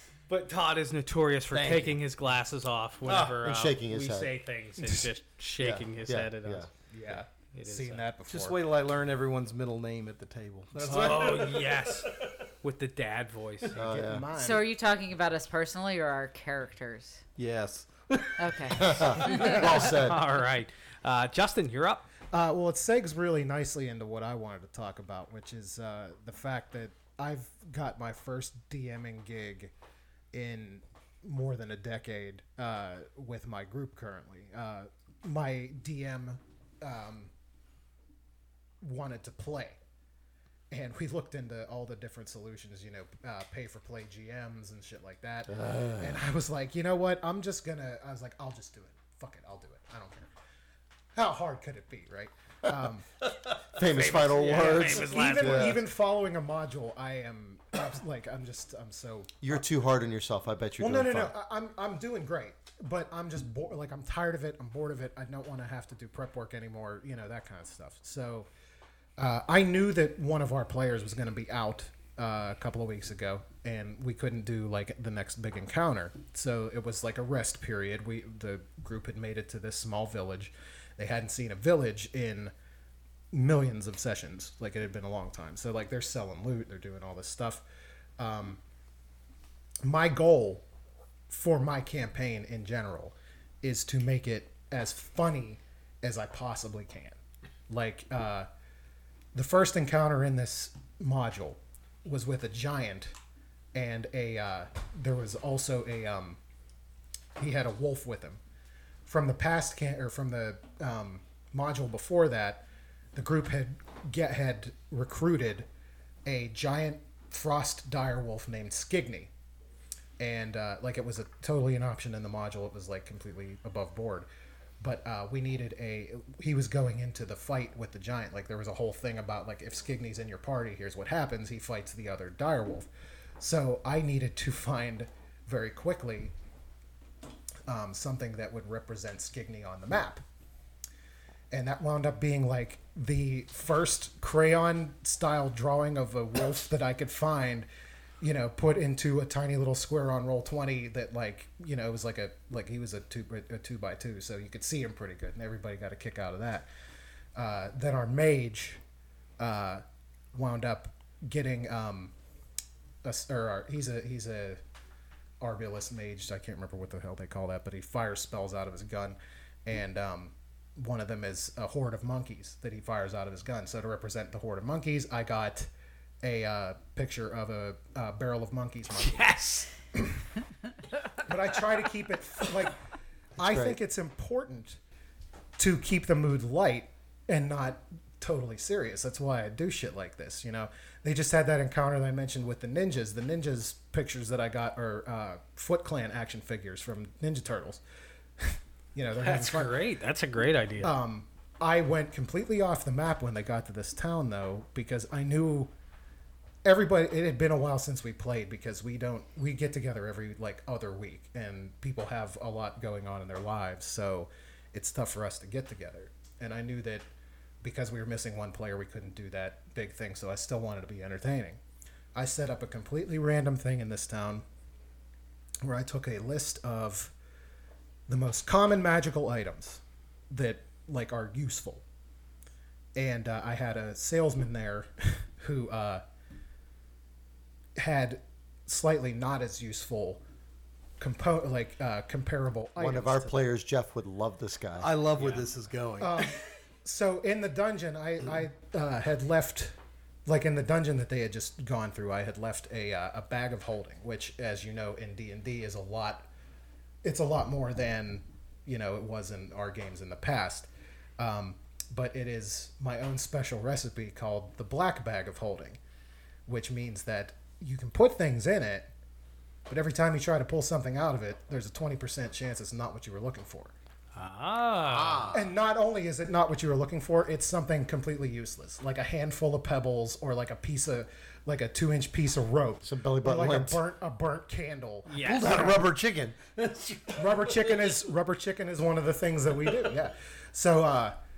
But Todd is notorious for taking his glasses off whenever Ah, and uh, shaking his we head. say things and just shaking his yeah, head at yeah. us. Yeah. It is, Seen uh, that before. Just wait till I learn everyone's middle name at the table. That's what- Oh yes, with the dad voice. uh, Oh, yeah. Mine. So are you talking about us personally or our characters? Yes. Okay. Well said. All right, uh, Justin, you're up. Uh, well, it segs really nicely into what I wanted to talk about, which is uh, the fact that I've got my first DMing gig in more than a decade uh, with my group currently. Uh, my DM um, wanted to play. And we looked into all the different solutions, you know, uh, pay for play GMs and shit like that. and I was like, you know what? I'm just gonna. I was like, I'll just do it. Fuck it, I'll do it. I don't care. How hard could it be, right? Um, famous, final words. even even following a module, I am abs- like, I'm just, I'm so. You're too hard on yourself. I bet you're Well, no, no, doing no. fine. I- I'm I'm doing great, but I'm just bored. Like, I'm tired of it. I'm bored of it. I don't want to have to do prep work anymore. You know that kind of stuff. So, uh, I knew that one of our players was going to be out uh, a couple of weeks ago, and we couldn't do like the next big encounter. So it was like a rest period. We the group had made it to this small village. They hadn't seen a village in millions of sessions. Like it had been a long time. So like they're selling loot. They're doing all this stuff. Um, my goal for my campaign in general is to make it as funny as I possibly can. Like uh, the first encounter in this module was with a giant, and a uh, there was also a um, he had a wolf with him. From the past can or from the um, module before that, the group had get had recruited a giant frost direwolf named Skigney and uh, like it was a totally an option in the module. It was like completely above board, but uh, we needed a. He was going into the fight with the giant. Like there was a whole thing about like if Skigney's in your party, here's what happens. He fights the other direwolf. So I needed to find very quickly um, something that would represent Skigney on the map and that wound up being like the first crayon style drawing of a wolf that I could find, you know, put into a tiny little square on roll twenty that like you know it was like a like he was a two a two by two, so you could see him pretty good, and everybody got a kick out of that. Uh, then our mage uh, wound up getting um, a, s- or our, he's a he's a arbalist mage. I can't remember what the hell they call that, but he fires spells out of his gun, and um, one of them is a horde of monkeys that he fires out of his gun. So to represent the horde of monkeys, I got a uh, picture of a uh, barrel of monkeys. Monkey. Yes. but I try to keep it like I think it's important to keep the mood light and not totally serious. That's why I do shit like this. You know, they just had that encounter that I mentioned with the ninjas. The ninjas pictures that I got are uh, Foot Clan action figures from Ninja Turtles. you know, they're having That's fun. great. That's a great idea. Oh. Um, I went completely off the map when they got to this town, though, because I knew everybody. It had been a while since we played because we don't we get together every like other week, and people have a lot going on in their lives, so it's tough for us to get together. And I knew that because we were missing one player, we couldn't do that big thing. So I still wanted to be entertaining. I set up a completely random thing in this town where I took a list of the most common magical items that like are useful. And uh, I had a salesman there who uh, had slightly not as useful compo- like uh, comparable One items of our to- players, Jeff, would love this guy. I love where this is going. so in the dungeon i i uh, had left like in the dungeon that they had just gone through i had left a uh, a bag of holding which as you know in d&d is a lot it's a lot more than you know it was in our games in the past um, but it is my own special recipe called the black bag of holding which means that you can put things in it but every time you try to pull something out of it there's a 20% chance it's not what you were looking for ah. and not only is it not what you were looking for, it's something completely useless, like a handful of pebbles or like a piece of, like a two-inch piece of rope, Some belly Or button like lint. a burnt a burnt candle. Yes. Not a rubber chicken. Rubber chicken is rubber chicken is one of the things that we do. Yeah, so uh,